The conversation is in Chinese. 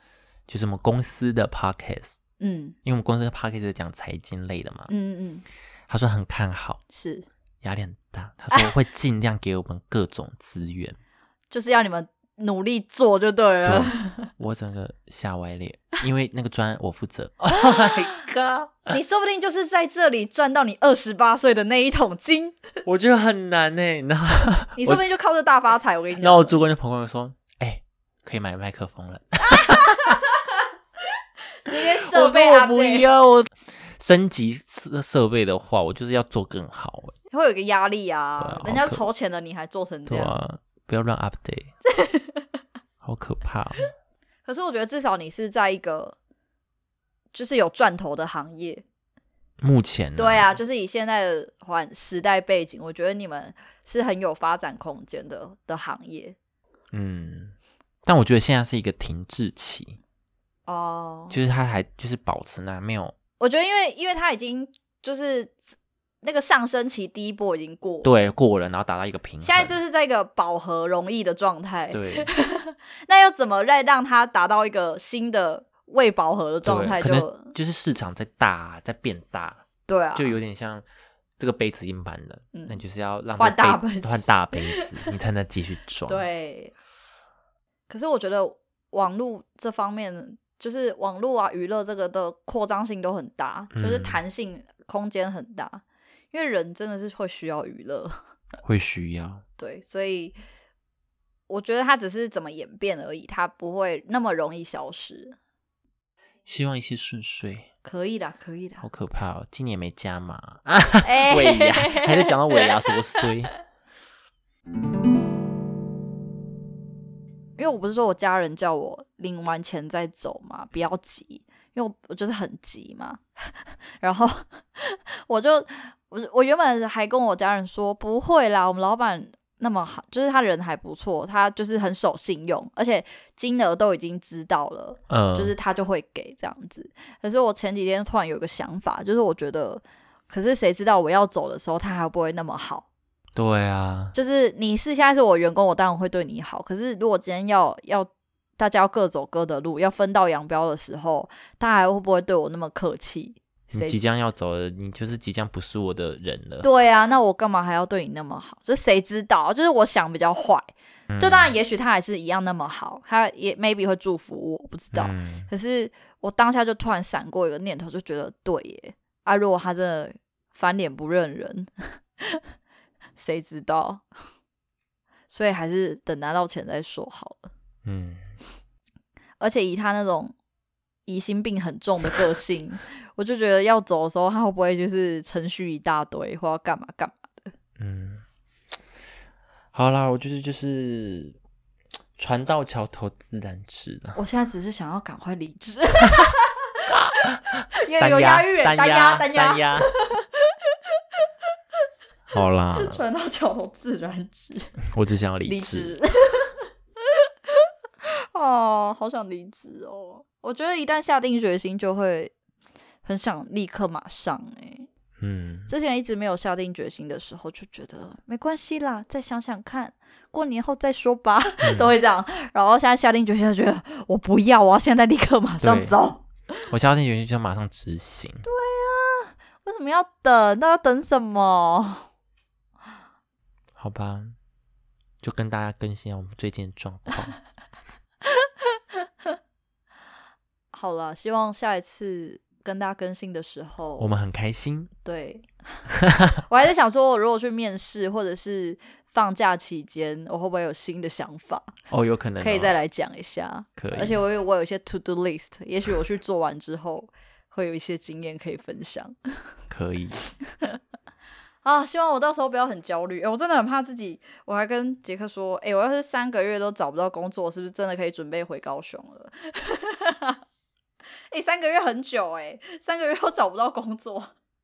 就是我们公司的 podcast，嗯因为我们公司的 podcast 是讲财经类的嘛，嗯嗯，他说很看好，是。压力很大，他说会尽量给我们各种资源，就是要你们努力做就对了。对我整个吓歪脸，因为那个专案我负责。Oh my god！你说不定就是在这里赚到你二十八岁的那一桶金，我觉得很难呢，然后你说不定就靠这大发财。我跟你然后我讲，主管就跑过来说：“哎、可以买麦克风了。这些”我设备啊说：“我不 update 要，我升级设设备的话，我就是要做更好。哎会有一个压力啊对啊，人家好可投钱了，你还做成这对样。啊，不要乱 update，好可怕哦、可是我觉得至少你是在一个就是有赚头的行业。目前、呢对，啊，就是以现在的环时代背景，我觉得你们是很有发展空间的的行业嗯，但我觉得现在是一个停滞期，哦。就是它还就是保持那没有我觉得因为因为它已经就是那个上升期第一波已经过了。对过了，然后达到一个平衡。现在就是在一个饱和容易的状态。 对那要怎么再让它达到一个新的未饱和的状态对，可就？能就是市场在大在变大。对啊，就有点像这个杯子硬搬了，嗯那你就是要让换这个大杯子换大杯子，你才能继续 装。，对。可是我觉得网络这方面，就是网络啊、娱乐这个的扩张性都很大，嗯就是弹性空间很大，因为人真的是会需要娱乐， 会需要。对，所以我觉得它只是怎么演变而已，它不会那么容易消失。希望一切顺遂，可以啦，可以啦好， 可怕哦！今年没加码啊，哎尾 牙还在讲到尾牙多衰。因为我不是说我家人叫我领完钱再走嘛，不要急，因为我我就是很急嘛。 然后我就我我原本还跟我家人说不会啦，我们老板那么好，就是他人还不错，他就是很守信用，而且金额都已经知道了，嗯，就是他就会给这样子。可是我前几天突然有一个想法，就是我觉得，可是谁知道我要走的时候他还会不会那么好？对啊，就是你是现在是我员工，我当然会对你好。可是如果今天要要大家要各走各的路，要分道扬镳的时候，他还会不会对我那么客气？你谁即将要走了，你就是即将不是我的人了。对啊？那我干嘛还要对你那么好？就谁知道？就是我想比较坏。嗯就当然，也许他还是一样那么好，他也 maybe 会祝福我，我不知道。嗯可是哦我当下就突然闪过一个念头，就觉得对耶啊，如果他真的翻脸不认人，谁知道？ 所以还是等拿到钱再说好了。嗯，而且以他那种疑心病很重的个性，我就觉得要走的时候，他会不会就是程序一大堆，或要干嘛干嘛？嗯，好啦，我就是就是船到桥头自然直了。我现在只是想要赶快离 职，因为单有押韵，单押，单单押。 好啦，传到桥头自然直，我只想要离离职。职。 哦，好想离职哦！我觉得一旦下定决心，就会很想立刻马上哎、嗯，之前一直没有下定决心的时候，就觉得没关系啦，再想想看，过年后再说吧，嗯都会这样。然后现在下定决心，就觉得我不要，我要现在立刻马上对走。我下定决心就要马上执行。为什么要等？那要等什么？好吧，就跟大家更新一下我们最近的状况。 好了，希望下一次跟大家更新的时候，我们很开心，对， 我还在想说，我如果去面试或者是放假期间，我会不会有新的想法，哦，有可能、哦、可以再来讲一下。可以，而且我有我有一些 to do list，也许我去做完之后会有一些经验可以分享可以，啊。希望我到时候不要很焦虑、诶我真的很怕自己。我还跟杰克说，哎、我要是三个月都找不到工作，是不是真的可以准备回高雄了？ 哎、三个月很久哎、三个月都找不到工作。